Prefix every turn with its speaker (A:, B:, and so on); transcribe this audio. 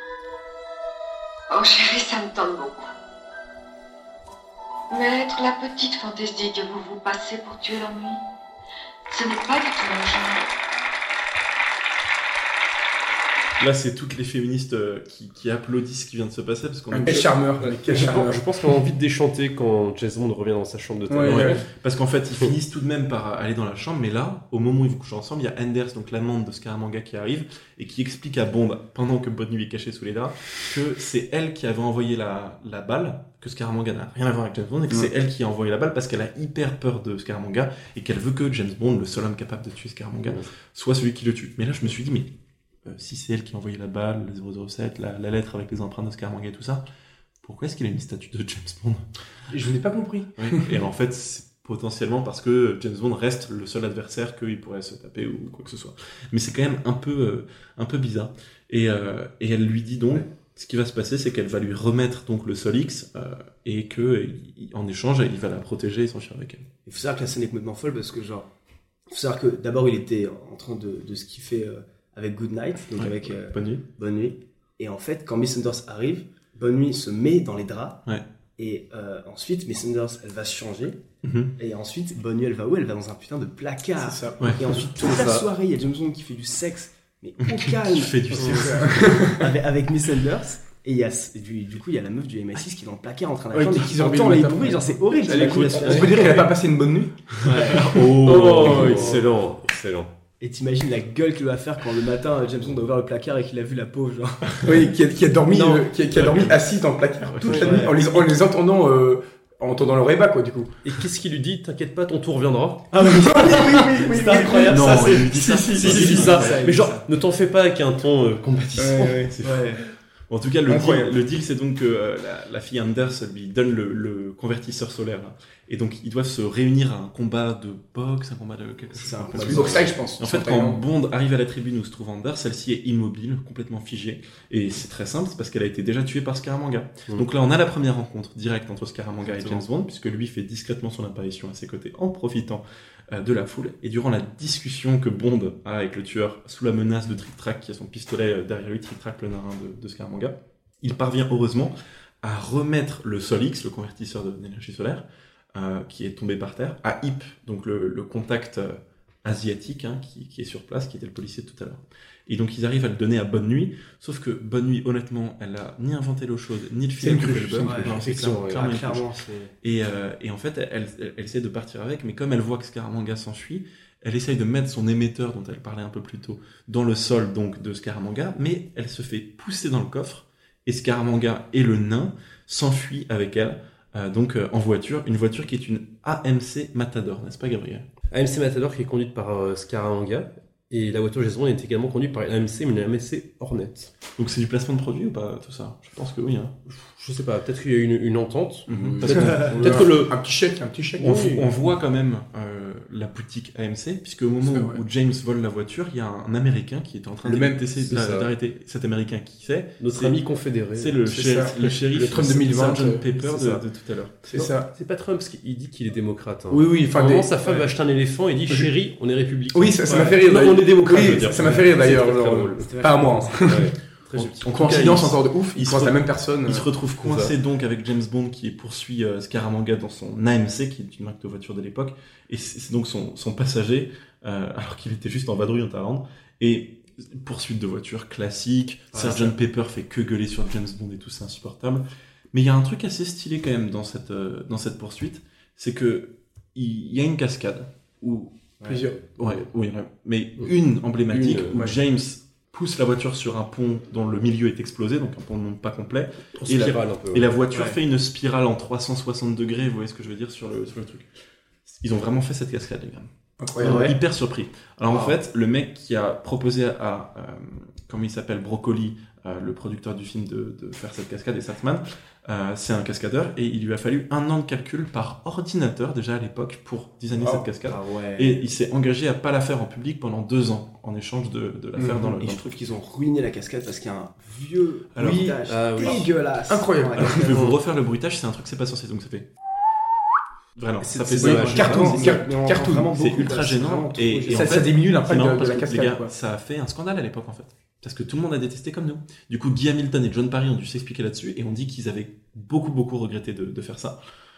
A: Oh chérie, ça me tente beaucoup. Maître, la petite fantaisie que vous vous passez pour tuer l'ennui, ce n'est pas du tout mon genre.
B: Là, c'est toutes les féministes euh, qui, qui applaudissent ce qui vient de se passer parce qu'on
C: Quel charmeur. Quel
D: Je pense,
C: charmeur.
D: je pense qu'on a envie de déchanter quand James Bond revient dans sa chambre de
C: Ouais,
D: table.
B: Ouais.
C: ouais.
B: Parce qu'en fait, ils finissent tout de même par aller dans la chambre, mais là, au moment où ils vont coucher ensemble, il y a Anders, donc l'amante de Scaramanga, qui arrive et qui explique à Bond, pendant que Bonne Nuit est cachée sous les draps, que c'est elle qui avait envoyé la, la balle, que Scaramanga n'a rien à voir avec James Bond, et que c'est elle qui a envoyé la balle parce qu'elle a hyper peur de Scaramanga et qu'elle veut que James Bond, le seul homme capable de tuer Scaramanga, soit celui qui le tue. Mais là, je me suis dit, mais euh, si c'est elle qui a envoyé la balle, le 007, la, la lettre avec les empreintes de Scaramanga et tout ça, pourquoi est-ce qu'il a une statue de James Bond
C: Je n'ai pas compris.
B: et en fait, c'est potentiellement parce que James Bond reste le seul adversaire qu'il pourrait se taper ou quoi que ce soit. Mais c'est quand même un peu, euh, un peu bizarre. Et, euh, et elle lui dit donc, ce qui va se passer, c'est qu'elle va lui remettre donc le Sol X euh, et que euh, il- en échange, il va la protéger et s'enfuir avec elle.
E: Il faut savoir que la scène est complètement folle parce que, genre, il faut savoir que d'abord, il était en train de, de se kiffer euh, avec Good Night, donc
B: Ouais.
E: avec euh,
B: Bonne nuit.
E: Bonne Nuit. Et en fait, quand Miss Sanders arrive, Bonne Nuit se met dans les draps.
B: Ouais.
E: Et euh, ensuite, Miss Sanders, elle va se changer.
B: Mhm.
E: Et ensuite, Bonne Nuit, elle va où Elle va dans un putain de placard.
C: Ah, ça.
B: Ouais.
E: Et ensuite, toute la
B: ça.
E: soirée, il y a James Bond qui fait du sexe, mais au
B: Qui
E: calme,
B: fait du sexe.
E: avec, avec Miss Sanders. Et il y a, c- du, du coup, il y a la meuf du MI6 qui est dans le placard en train
C: Ouais,
E: d'attendre
C: qui
E: et qui
C: dort bien
E: entend
C: le
E: les
C: matin.
E: bruits. Genre, c'est horrible.
C: Elle écoute.
E: t'imagines la-
C: On peut dire qu'elle a pas passé une bonne nuit.
D: Oh, excellent, excellent.
E: Et t'imagines la gueule qu'il va faire quand le matin, euh, James Bond a ouvert le placard et qu'il a vu la pauvre, genre.
C: Oui, qui a, qui a dormi,
E: Non.
C: euh, qui a, qui a dormi assise dans le placard toute la
E: Ouais.
C: nuit en les, en les entendant, euh, en entendant leur ébat, quoi, du coup.
D: Et qu'est-ce qu'il lui dit T'inquiète pas, ton tour viendra.
E: Ah oui, oui, oui, oui,
D: C'est incroyable. ça,
B: Non,
D: c'est-
B: il lui dit ça.
D: Si,
B: Si,
D: si,
B: si,
D: il dit
B: si,
D: ça.
B: ça,
D: Mais genre, ne t'en fais pas avec un ton euh, combattissant.
B: C'est fou. En tout cas, le
C: Incroyable.
B: deal, le deal, c'est donc que euh, la, la fille Anders lui donne le, le convertisseur solaire. là. Et donc, ils doivent se réunir à un combat de boxe, un combat de quelque chose.
E: C'est
B: Je
E: un
B: me
E: combat
B: rappelle
C: C'est
E: de
B: plus.
C: pour ça que je pense.
B: En fait, quand Bond arrive à la tribune où se trouve Anders, celle-ci est immobile, complètement figée. Et c'est très simple, c'est parce qu'elle a été déjà tuée par Scaramanga.
D: Mm.
B: Donc là, on a la première rencontre directe entre Scaramanga et
D: Exactement.
B: James Bond, puisque lui fait discrètement son apparition à ses côtés en profitant euh, de la foule. Et durant la discussion que Bond a avec le tueur sous la menace de Trick Track, qui a son pistolet euh, derrière lui, Trick Track, le narin de, de Scaramanga, il parvient heureusement à remettre le Sol X, le convertisseur de- d'énergie solaire, euh, qui est tombé par terre, à Hip, donc le, le contact euh, asiatique hein, qui, qui est sur place, qui était le policier de tout à l'heure. Et donc ils arrivent à le donner à Bonne Nuit, sauf que Bonne Nuit, honnêtement, elle a ni inventé l'eau chaude, ni le film
C: une cruche, c'est une
E: cruche.
B: Non, c'est
D: Effectivement,
B: clair- clairement
D: ouais.
B: une cruche.
E: Ah, clairement, c'est.
B: Et, euh, et en fait, elle, elle- elle essaie de partir avec, mais comme elle voit que Scaramanga s'enfuit, elle essaye de mettre son émetteur dont elle parlait un peu plus tôt dans le sol donc de Scaramanga, mais elle se fait pousser dans le coffre et Scaramanga et le nain s'enfuient avec elle, euh, donc euh, en voiture, une voiture qui est une AMC Matador, n'est-ce pas Gabriel
D: AMC Matador qui est conduite par euh, Scaramanga. Et la voiture Jason est également conduite par une AMC, mais une AMC Hornet.
B: Donc c'est du placement de produit ou pas tout ça Je pense que oui. Hein.
D: Je sais pas, peut-être qu'il y a eu une, une entente.
B: Peut-être qu'on-
D: Peut-être que le.
C: Un petit chèque, un petit chèque.
B: On,
C: Oui.
B: on voit quand même euh, la boutique AMC, puisque au moment
C: C'est
B: où,
C: vrai.
B: où James vole la voiture, il y a un Américain qui est en train
C: Le même,
B: d'essayer
D: c'est ça.
B: d'a- d'arrêter cet Américain qui c'est.
D: Notre
B: C'est-
D: ami confédéré.
B: C'est le,
C: C'est
B: shérif-
C: ça.
B: le shérif
C: Le Trump 2020,
B: John
C: euh,
B: Pepper
D: c'est ça.
B: de, de tout à l'heure.
C: C'est ça.
D: C'est pas Trump, parce qu'il dit qu'il est démocrate. hein.
C: Oui, oui,
D: Enfin,
C: enfin,
D: Vraiment,
C: des-
D: sa femme
C: ouais.
D: va acheter un éléphant et dit chérie, on est républicain.
C: Oui, ça ça
D: Ouais.
C: m'a fait rire.
D: Non,
C: d'ailleurs.
D: on est démocrate. je veux
C: Oui,
D: dire.
C: ça- ça m'a fait rire d'ailleurs.
D: C'est très, très
C: genre, euh,
D: drôle.
E: C'était
C: Pas à
E: vachement
C: moi. hein.
E: drôle.
D: Ouais, très
B: En-
D: subtil.
B: en
C: Coïncidence
B: cas, il-
C: encore de ouf,
B: il
C: il
B: se
C: croise la
B: re-
C: même personne. euh,
B: Il se retrouve
D: ça.
B: coincé donc avec James Bond qui poursuit euh, Scaramanga dans son AMC, qui est une marque de voiture de l'époque, et c'est c'est donc son, son passager, euh, alors qu'il était juste en vadrouille en Thaïlande, et poursuite de voiture classique, Sgt Pepper fait que gueuler sur James Bond et tout, c'est insupportable. Mais il y a un truc assez stylé quand même dans cette, euh, dans cette poursuite, c'est que il y a une cascade où
C: Plusieurs.
B: Ouais, oui, ouais. mais une emblématique
D: Une,
B: où
D: ouais.
B: James pousse la voiture sur un pont dont le milieu est explosé, donc un pont non pas complet,
D: En
B: Et la-
D: spirale un peu. ouais.
B: et la voiture
C: Ouais.
B: fait une spirale en 360 degrés, vous voyez ce que je veux dire sur le, sur le truc. Ils ont vraiment fait cette cascade, les gars.
C: Incroyable.
B: Alors, Hyper surpris. Alors en fait, le mec qui a proposé à, euh, comment il s'appelle, Broccoli, euh, le producteur du film, de, de faire cette cascade, et Sartman, euh, c'est un cascadeur, et il lui a fallu un an de calcul par ordinateur déjà à l'époque pour designer
C: Wow.
B: cette cascade.
E: Ah ouais.
B: Et il s'est engagé à pas la faire en public pendant deux ans, en échange de, de la faire
C: Mhm.
B: dans le
E: Et je
B: dans-
E: trouve qu'ils ont ruiné la cascade parce qu'il y a un vieux
B: Alors,
E: bruitage
D: ah oui.
E: dégueulasse.
C: Incroyable.
E: Ouais,
B: Alors, Ah, je vais
E: vraiment.
B: vous refaire le bruitage, c'est un truc, c'est pas censé, donc ça fait. Vraiment, ça fait
E: c'est
B: ça.
D: dommage.
B: Je-
C: Cartoon,
B: c'est-
C: car-
E: Mais on entend
C: cartoon.
E: vraiment
B: C'est
E: beaucoup,
B: ultra
E: quoi. C'est
B: gênant,
E: vraiment trop
B: et, et
E: gênant.
B: en
C: Ça, ça
B: fait,
C: diminue
B: c'est
C: l'impact
B: marrant
C: de, de
B: parce
C: la
B: que,
C: cascade.
B: les gars,
C: quoi.
B: ça a fait un scandale à l'époque en fait. Parce que tout le monde a détesté comme nous. Du coup, Guy Hamilton et John Parry ont dû s'expliquer là-dessus et on dit qu'ils avaient beaucoup beaucoup regretté de, de faire ça.